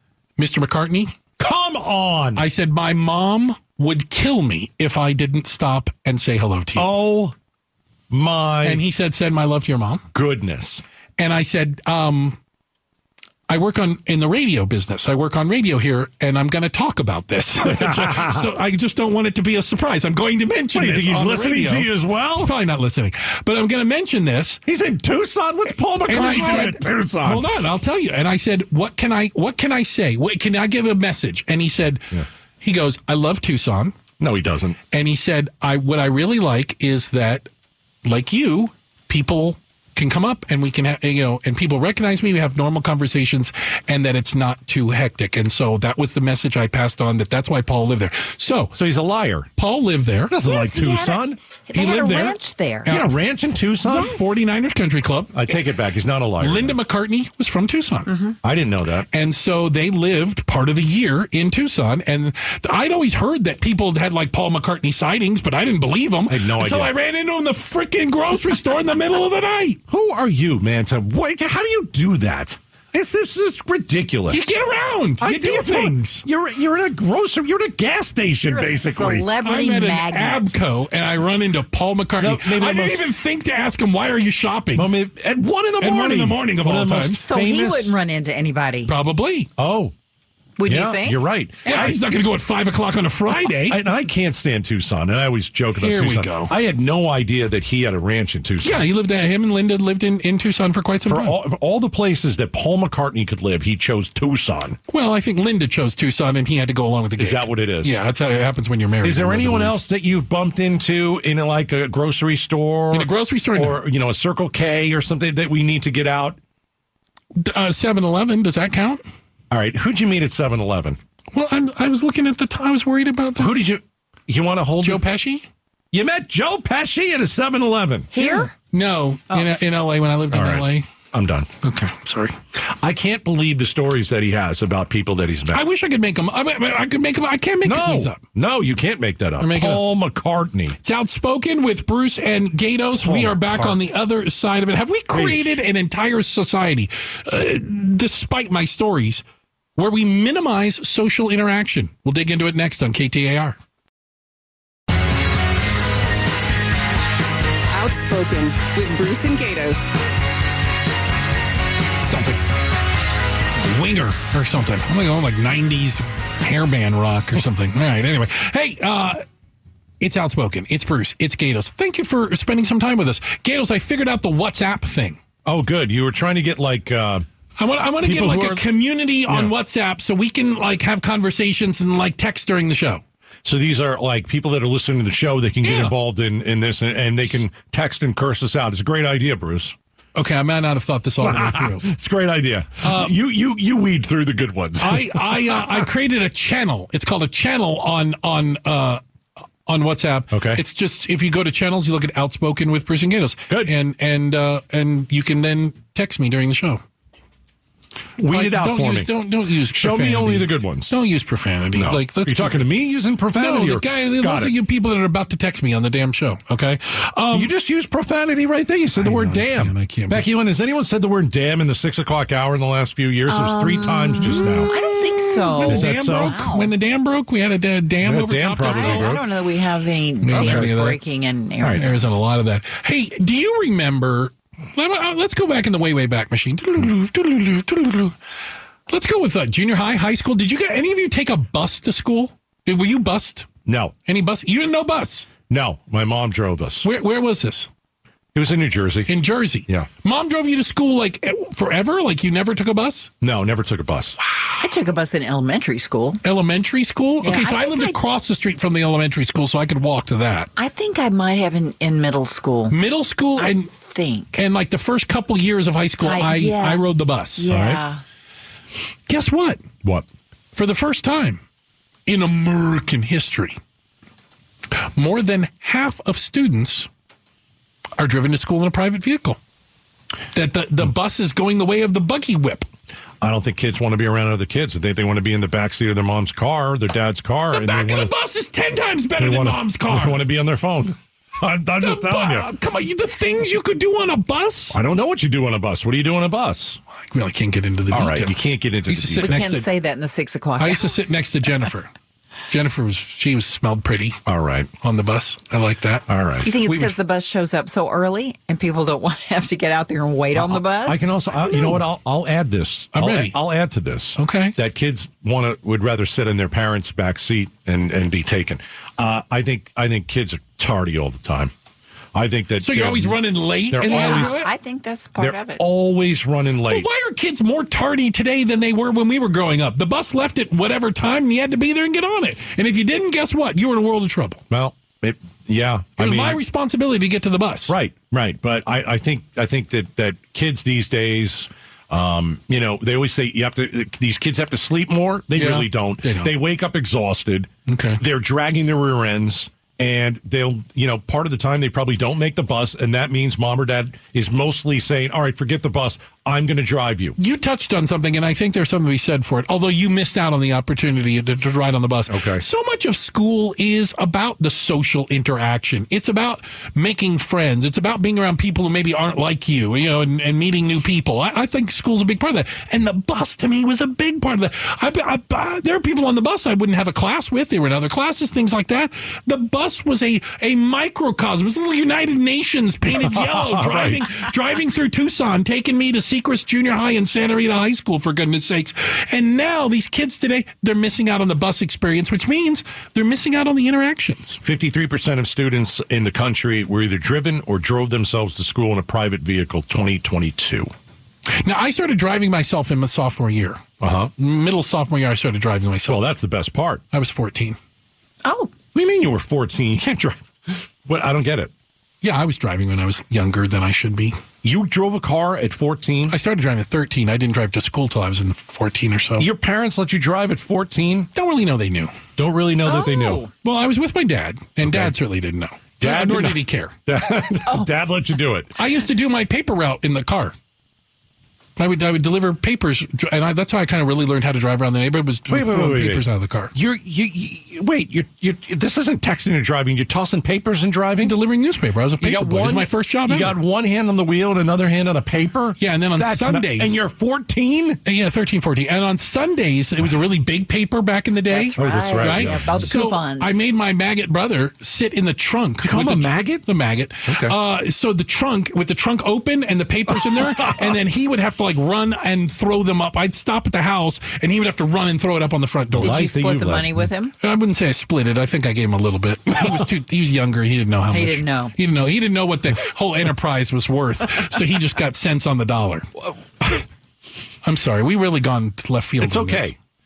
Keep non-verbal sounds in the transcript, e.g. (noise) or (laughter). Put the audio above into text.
Mr. McCartney, Come on. I said, my mom would kill me if I didn't stop and say hello to you. oh my And he said, send my love to your mom. goodness. and I said, um, I work on in the radio business. I work on radio here, and I'm going to talk about this. (laughs) so, so I just don't want it to be a surprise. I'm going to mention What do you this think he's on the listening radio. to you as well? He's probably not listening, but I'm going to mention this. He's in Tucson. What's Paul And McCartney I doing said, in Tucson? "Hold on, I'll tell you." And I said, "What can I? What can I say? What can I give a message?" And he said, "He goes, I love Tucson." No, he doesn't. and he said, "I what I really like is that, like you, people can come up and we can have you know, and people recognize me. We have normal conversations, and that it's not too hectic." And so that was the message I passed on. That that's why Paul lived there. So So he's a liar. Paul lived there. Doesn't like Yes, he had a- Tucson. They He had a lived there. ranch there. You got a ranch in Tucson? 49ers Country Club. I take it back. He's not a liar. Linda McCartney was from Tucson. I didn't know that. And so they lived part of the year in Tucson. And I'd always heard that people had like Paul McCartney sightings, but I didn't believe them I had no until idea. I ran into him in the freaking grocery store in the middle of (laughs) the night. Who are you, man? To wait, how do you do that? This, this is ridiculous. You get around. I you do things. You're you're in a grocery. You're in a gas station, You're a basically. celebrity I'm at an magnet. Abco and I run into Paul McCartney. No, maybe I the didn't most- even think to ask him why are you shopping. I mean, at one in the At morning. one in the morning of One all the most times. so he famous- wouldn't run into anybody. Probably. Oh, Would yeah, you think? you're right. Yeah, he's not going to go at five o'clock on a Friday. I, and I can't stand Tucson, and I always joke about Here we Tucson. go. I had no idea that he had a ranch in Tucson. yeah, he lived. there. him and Linda lived in, in Tucson for quite some For time. all, for all the places that Paul McCartney could live, he chose Tucson. well, I think Linda chose Tucson and he had to go along with the gig. Is that what it is? Yeah, that's how it happens when you're married. Is there I'm led to anyone believe. else that you've bumped into in like a grocery store, In a grocery store? or you know a Circle K or something that we need to get out? uh, 7-Eleven. Does that count? All right, who'd you meet at 7-Eleven? Well, I'm, I was looking at the. T- I was worried about the Who did you? You want to hold Joe Pesci. You met Joe Pesci at a 7-Eleven. Here? No, in, in L.A. when I lived in right. L.A. I'm done. Okay, sorry. I can't believe the stories that he has about people that he's met. I wish I could make them. I, I I could make them. I can't make these no, up. no, you can't make that up. making it Paul McCartney. It's outspoken with Bruce and Gatos. we Oh, are back on the other side of it. Have we created an entire society, uh, despite my stories, where we minimize social interaction? We'll dig into it next on KTAR. Outspoken with Bruce and Gatos. Sounds like Winger or something. I'm like, oh, like 90s hairband rock or (laughs) something. All right, anyway. Hey, uh, it's Outspoken. It's Bruce. It's Gatos. Thank you for spending some time with us. Gatos, I figured out the WhatsApp thing. Oh, good. You were trying to get like. Uh, I want I want to get People like who a are- community on WhatsApp so we can like have conversations and like text during the show. So these are like people that are listening to the show. They can Yeah. get involved in in this, and, and they can text and curse us out. It's a great idea, Bruce. Okay, I might not have thought this all the (laughs) way through. It's a great idea. you you you weed through the good ones. Uh, I I uh, I created a channel. It's called a channel on on uh on WhatsApp. Okay. It's just if you go to channels, you look at Outspoken with Bruce and Gatos. Good. And and uh and you can then text me during the show. (laughs) weed Like, it out don't for use, me. Don't don't use Show me only profanity. the good ones. Don't use profanity. No. Like let's You're talking to me using No, profanity. the or- guy. Got Those are it. you people that are about to text me on the damn show. Okay. Um, You just used profanity right there. You said the word know, I damn. can't- I can't- Becky Lynn, has anyone said the word damn in the six o'clock hour in the last few years? it was three Um. times just now. I don't think so. Is that dam so? broke. When the dam broke, we had a da- dam Yeah, over dam top I, problem. of don't- I don't know that we have any dams Okay. breaking in All right. Arizona. There's a lot of that. Hey, do you remember? let- uh, Let's go back in the way, way back machine. Let's go with uh, junior high, high school. Did you get any of you take a bus to school? Did, were you bused? No, Any bus? You didn't know bus. no. My mom drove us. Where where was this? It was in New Jersey. In Jersey. Yeah. Mom drove you to school like eh, forever. Like you never took a bus. No, never took a bus. I took a bus in elementary school. Elementary school. okay, I so I, think lived I- across the street from the elementary school, so I could walk to that. I think I might have in, in middle Mm, school. Middle school I and think. and like the first couple years of high school, I I- I, yeah. rode the bus. yeah. Guess what? What? For the first time in American history, more than half of students are driven to school in a private vehicle. That the, Hmm. the bus is going the way of the buggy whip. I don't think kids want to be around other kids. I think they want to be in the back seat of their mom's car, their dad's car, The back they of the want bus is ten times better to, than want mom's car. want to be on their phone. (laughs) I'm, I'm The just telling bu- you. Come on, you, the things you could do on a bus. I don't know what you do on a bus. What do you do on a bus? I really can't get into the All details. right, you can't get into Used to the sit We details. next can't to- say that in the six o'clock. I used to sit next to Jennifer. Jennifer was she was smelled pretty All right, on the bus. I like that. all right. you think it's we were- because the bus shows up so early and people don't (laughs) want to have to get out there and wait on the bus? I can also, I, you know what? I'll, I'll add this. I'm will ready. I'll add to this. Okay. That kids want to would rather sit in their parents' back seat and and be taken. Uh, I think I think kids are tardy all the time. I think that So you're they're- always running late. They're and Yeah, always- I think that's part They're of it. always running But late. why are kids more tardy today than they were when we were growing up? The bus left at whatever time, and you had to be there and get on it. And if you didn't, guess what? You were in a world of trouble. Well, it, yeah. It I was mean, my responsibility to get to the bus. Right, right. But I, I think I think that that kids these days, um, you know, they always say you have to. These kids have to sleep more. They Yeah, really don't. they don't. wake up exhausted. Okay. They're dragging their rear ends. And they'll, you know, part of the time they probably don't make the bus. And that means mom or dad is mostly saying, all right, forget the bus. I'm going to drive you. You touched on something, and I think there's something to be said for it. Although you missed out on the opportunity to, to ride on the bus. Okay. So much of school is about the social interaction. It's about making friends. It's about being around people who maybe aren't like you, you know, and, and meeting new people. I, I think school's a big part of that. And the bus to me was a big part of that. I, I, I- there are people on the bus I wouldn't have a class with. They were in other classes, things like that. The bus was a a microcosm. It's little United Nations painted yellow, driving driving through Tucson, taking me to Seacrest Junior High and Santa Rita High School, for goodness sakes. And now these kids today, they're missing out on the bus experience, which means they're missing out on the interactions. 53% of students in the country were either driven or drove themselves to school in a private vehicle 2022. Now, I started driving myself in my sophomore year. Uh huh. Middle sophomore year, I started driving Well, myself. that's the best part. I was 14. oh, What do you mean you were 14? You can't drive. What? I don't get it. Yeah, I was driving when I was younger than I should be. You drove a car at 14? I started driving at 13. I didn't drive to school till I was in the 14 or so. Your parents let you drive at 14? don't really know they knew. Don't really know that they knew. (laughs) Oh. Well, I was with my dad, and dad certainly didn't know. Dad nor did did he care. Dad let you do it. I used to do my paper route in the car. I would I would deliver papers, and I, that's how I kind of really learned how to drive around the neighborhood was Wait, wait, throwing wait, wait, papers wait. out of the car, You're you, you wait. You're you. This isn't texting and driving. You're tossing papers and driving. delivering newspaper. I was a You paper boy. it was my first job. You ever. got one hand on the wheel and another hand on a paper. Yeah, and then on not- Sundays- and you're 14. Uh, Yeah, 13, 14. And on Sundays, it was a really big paper back in the day. That's Oh, that's right. Right? Yeah, about the so coupons. I made my maggot brother sit in the trunk. call with him a the tr- maggot? The maggot. Uh, so the trunk, with the trunk open and the papers in (laughs) there, and then he would have to like run and throw them up. I'd stop at the house and he would have to run and throw it up on the front door. Did Life you that split you've the led. money with him? I wouldn't say I split it. I think I gave him a little bit. He was too. He was younger. He didn't know how He much. didn't know. He didn't know. He didn't know what the whole enterprise was worth. So he just got cents on the (laughs) dollar. I'm sorry. We really gone to left field. It's on this. okay.